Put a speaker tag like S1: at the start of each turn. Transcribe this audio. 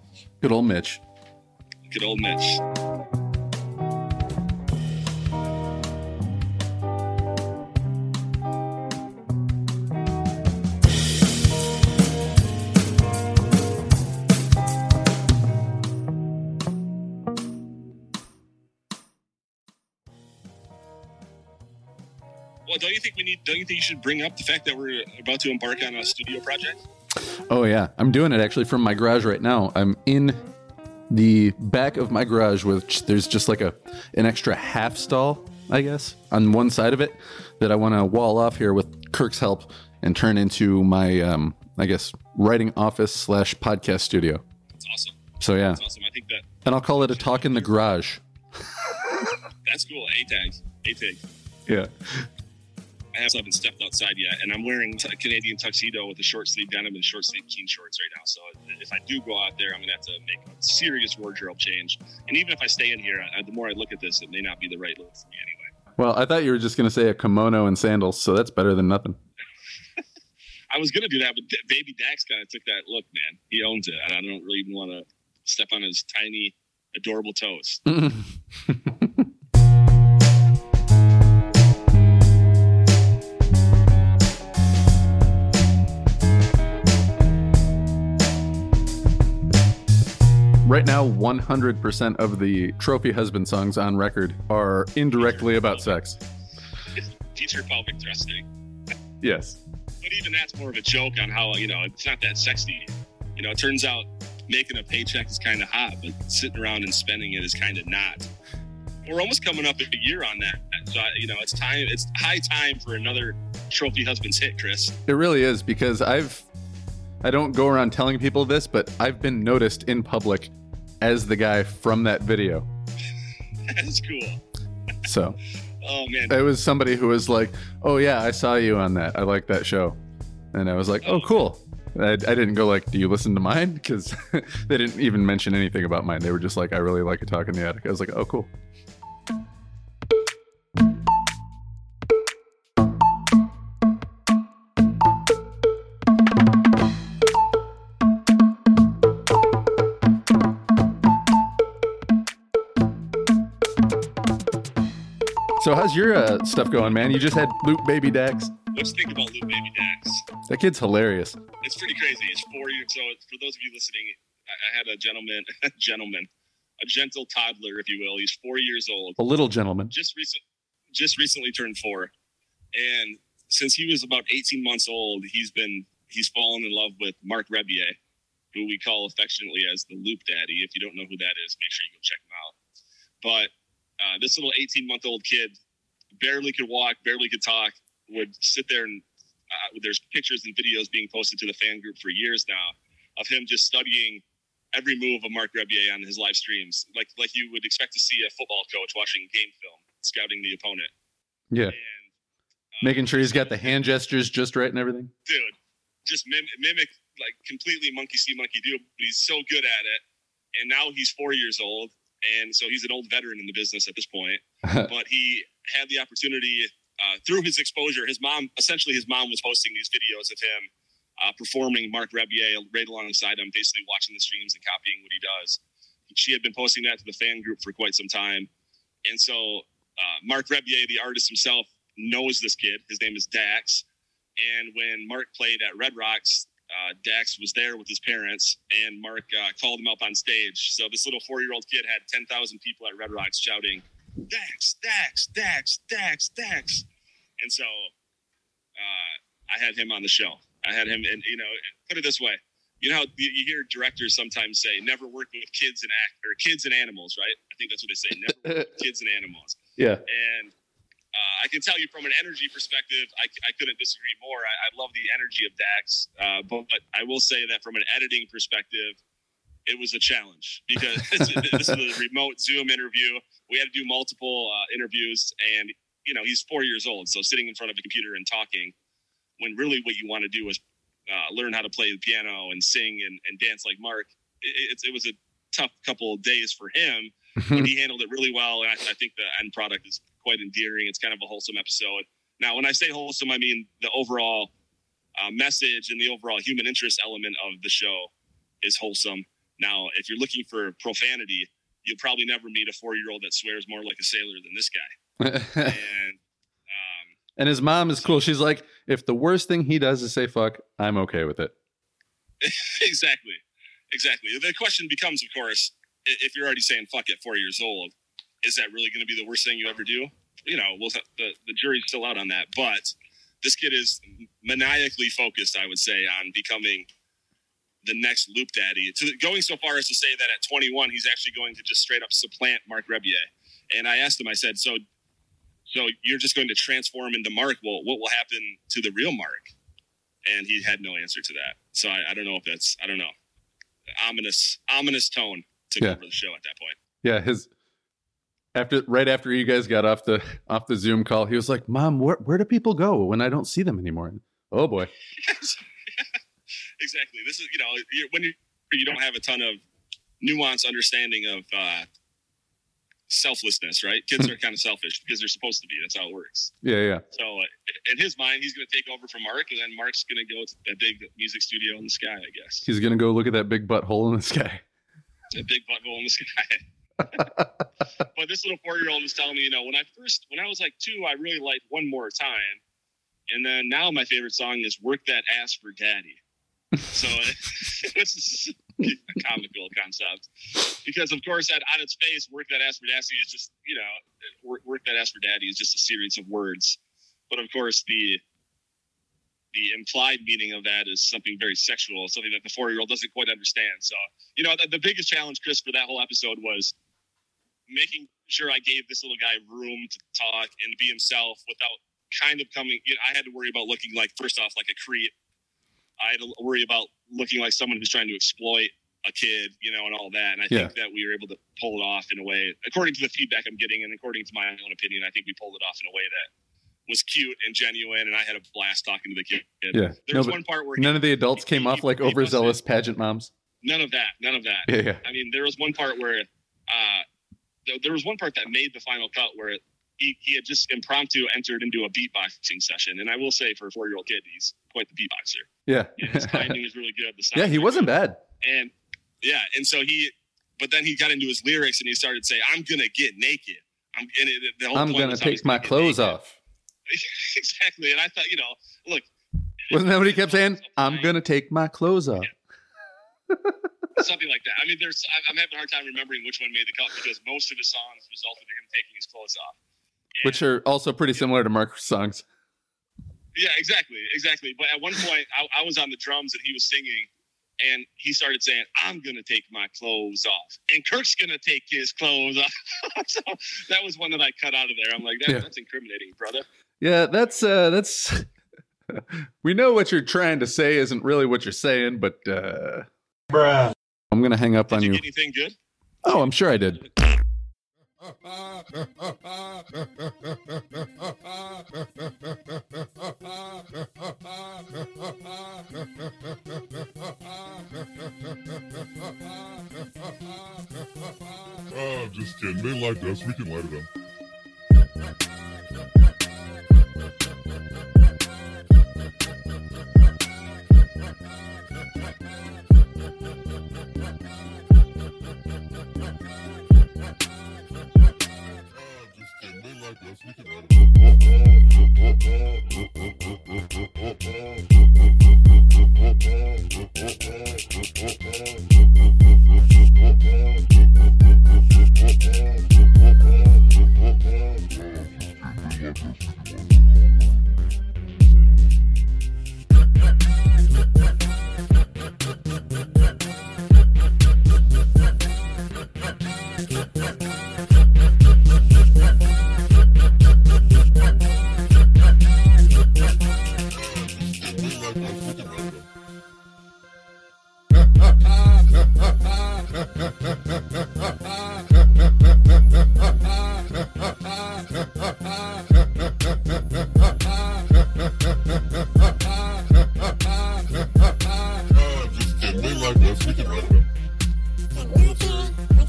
S1: Good old Mitch.
S2: Good old Mitch. Think we need? Don't you think you should bring up the fact that we're about to embark on a studio project?
S1: Oh yeah, I'm doing it actually from my garage right now. I'm in the back of my garage, which there's just like a an extra half stall, I guess, on one side of it that I want to wall off here with Kirk's help and turn into my, um, I guess, writing office slash podcast studio.
S2: That's awesome.
S1: So yeah,
S2: That's awesome. I think that
S1: and I'll call it a talk in the garage.
S2: that's cool. A tags. A tag.
S1: Yeah.
S2: I haven't even stepped outside yet, and I'm wearing a Canadian tuxedo with a short sleeve denim and short sleeve jean shorts right now. So if I do go out there, I'm gonna have to make a serious wardrobe change. And even if I stay in here, I, the more I look at this, it may not be the right look for me anyway.
S1: Well, I thought you were just to say a kimono and sandals, so that's better than nothing.
S2: I was gonna do that, but Baby Dax kind of took that look, man. He owns it, and I don't really even want to step on his tiny, adorable toes.
S1: Right now, 100% of the trophy husband songs on record are indirectly about sex.
S2: Teacher pelvic thrusting.
S1: Yes.
S2: But even that's more of a joke on how you know it's not that sexy. You know, it turns out making a paycheck is kind of hot, but sitting around and spending it is kind of not. We're almost coming up a year on that, so you know it's time. It's high time for another trophy husband's hit, Chris.
S1: It really is because I've I don't go around telling people this, but I've been noticed in public as the guy from that video.
S2: That's cool.
S1: So
S2: Oh man,
S1: it was somebody who was like, "Oh yeah, I saw you on that. I like that show," and I was like, "Oh cool." I, I didn't go like, "Do you listen to mine?" Because they didn't even mention anything about mine. They were just like, "I really like a talk in the attic." I was like, "Oh cool." So how's your uh, stuff going, man? You just had Loop Baby Dax.
S2: you think about Loop Baby Dax?
S1: That kid's hilarious.
S2: It's pretty crazy. It's four years. So for those of you listening, I, I had a gentleman, a gentleman, a gentle toddler, if you will. He's four years old.
S1: A little gentleman.
S2: just recent just recently turned four and since he was about 18 months old he's been he's fallen in love with Marc Rebillet who we call affectionately as the loop daddy if you don't know who that is make sure you go check him out but uh, this little 18 month old kid barely could walk barely could talk would sit there and uh, there's pictures and videos being posted to the fan group for years now of him just studying every move of Marc Rebillet on his live streams, like like you would expect to see a football coach watching game film, scouting the opponent.
S1: Yeah.
S2: And uh,
S1: Making sure he's got the hand gestures just right and everything.
S2: dude, just mim- mimic like completely monkey see monkey do, but he's so good at it. And now he's four years old, and so he's an old veteran in the business at this point. but he had the opportunity uh, through his exposure. His mom, essentially, his mom was posting these videos of him uh, performing Marc Rebillet right alongside him, basically watching the streams and copying what he does. She had been posting that to the fan group for quite some time, and so uh, Marc Rebillet, the artist himself, knows this kid. His name is Dax, and when Mark played at Red Rocks. Uh, Dax was there with his parents, and Mark uh, called him up on stage. So this little four-year-old kid had ten thousand people at Red Rocks shouting, "Dax, Dax, Dax, Dax, Dax," and so uh, I had him on the show. I had him, and you know, put it this way: you know, how you, you hear directors sometimes say, "Never work with kids and act or kids and animals," right? I think that's what they say. Never work with kids and animals.
S1: Yeah.
S2: And uh, I can tell you from an energy perspective, I, I couldn't disagree more. I, I love the energy of Dax, uh, but, but I will say that from an editing perspective, it was a challenge because this, is a remote Zoom interview. We had to do multiple uh, interviews, and you know he's four years old, so sitting in front of a computer and talking, when really what you want to do is uh, learn how to play the piano and sing and, and dance like Mark. It, it, it was a tough couple of days for him, but he handled it really well, and I, I think the end product is quite endearing. It's kind of a wholesome episode. Now, when I say wholesome, I mean the overall uh, message and the overall human interest element of the show is wholesome. Now, if you're looking for profanity, you'll probably never meet a four-year-old that swears more like a sailor than this guy. And um,
S1: and his mom is cool. She's like, if the worst thing he does is say fuck, I'm okay with it.
S2: exactly, exactly. The question becomes, of course, if you're already saying fuck at four years old, is that really going to be the worst thing you ever do? You know, well, the the jury's still out on that. But this kid is maniacally focused, I would say, on becoming the next loop daddy. To going so far as to say that at 21, he's actually going to just straight up supplant Marc Rebillet. And I asked him, I said, so. So you're just going to transform into Mark. Well, what will happen to the real Mark? And he had no answer to that. So I, I don't know if that's I don't know ominous ominous tone took
S1: Yeah.
S2: over the show at that point.
S1: Yeah, his after right after you guys got off the off the Zoom call, he was like, "Mom, where where do people go when I don't see them anymore?" Oh boy.
S2: exactly. This is you know you're, when you you don't have a ton of nuanced understanding of uh, selflessness, right? Kids are kind of selfish because they're supposed to be. That's how it works.
S1: Yeah, yeah.
S2: So uh, in his mind, he's going to take over from Mark, and then Mark's going to go to that big music studio in the sky, I guess.
S1: He's gonna go look at that big butthole in the sky.
S2: A big butthole in the sky. but this little four-year-old was telling me, you know, when I first, when I was like two, I really liked "One More Time," and then now my favorite song is "Work That Ass for Daddy." So is a comical concept because, of course, at, on its face, "Work That Ass for Daddy" is just, you know, work, "Work That Ass for Daddy" is just a series of words. But of course, the the implied meaning of that is something very sexual, something that the four-year-old doesn't quite understand. So, you know, the, the biggest challenge, Chris, for that whole episode was making sure I gave this little guy room to talk and be himself without kind of coming. You know, I had to worry about looking like, first off, like a creep. I had to worry about looking like someone who's trying to exploit a kid, you know, and all that. And I
S1: Yeah.
S2: think that we were able to pull it off in a way, according to the feedback I'm getting and according to my own opinion, I think we pulled it off in a way that was cute and genuine. And I had a blast talking to the kid.
S1: Yeah.
S2: There
S1: No,
S2: was one part where he-
S1: none of the adults
S2: he-
S1: came
S2: he-
S1: off like overzealous pageant moms.
S2: None of that. None of that.
S1: Yeah, yeah.
S2: I mean, there was one part where uh, there, there was one part that made the final cut where he, he had just impromptu entered into a beatboxing session. And I will say, for a four year old kid, he's quite the beatboxer.
S1: Yeah.
S2: His timing is really good. The
S1: yeah, he wasn't
S2: good.
S1: bad.
S2: And yeah, and so he, but then he got into his lyrics and he started saying, "I'm gonna get naked." I'm it, the whole
S1: I'm gonna
S2: was how he's
S1: take my clothes off.
S2: exactly. And I thought, you know, look,
S1: Wasn't that what he kept saying? I'm gonna take my clothes off.
S2: something like that. I mean, there's I'm- having a hard time remembering which one made the cut because most of his songs resulted in him taking his clothes off. And-
S1: Which are also pretty similar to Mark's songs.
S2: Yeah, exactly, exactly. But at one point, I, I was on the drums and he was singing, and he started saying, "I'm gonna take my clothes off," and Kirk's gonna take his clothes off. so that was one that I cut out of there. I'm like, that,
S1: Yeah.
S2: that's incriminating, brother.
S1: Yeah, that's uh that's we know what you're trying to say isn't really what you're saying, but uh
S3: Bruh.
S1: I'm gonna hang up
S2: Did
S1: on
S2: you
S1: you.
S2: get anything good?
S1: Oh, I'm sure I did.
S4: Oh, just kidding. They liked us. We can light it up. Oh, just kidding.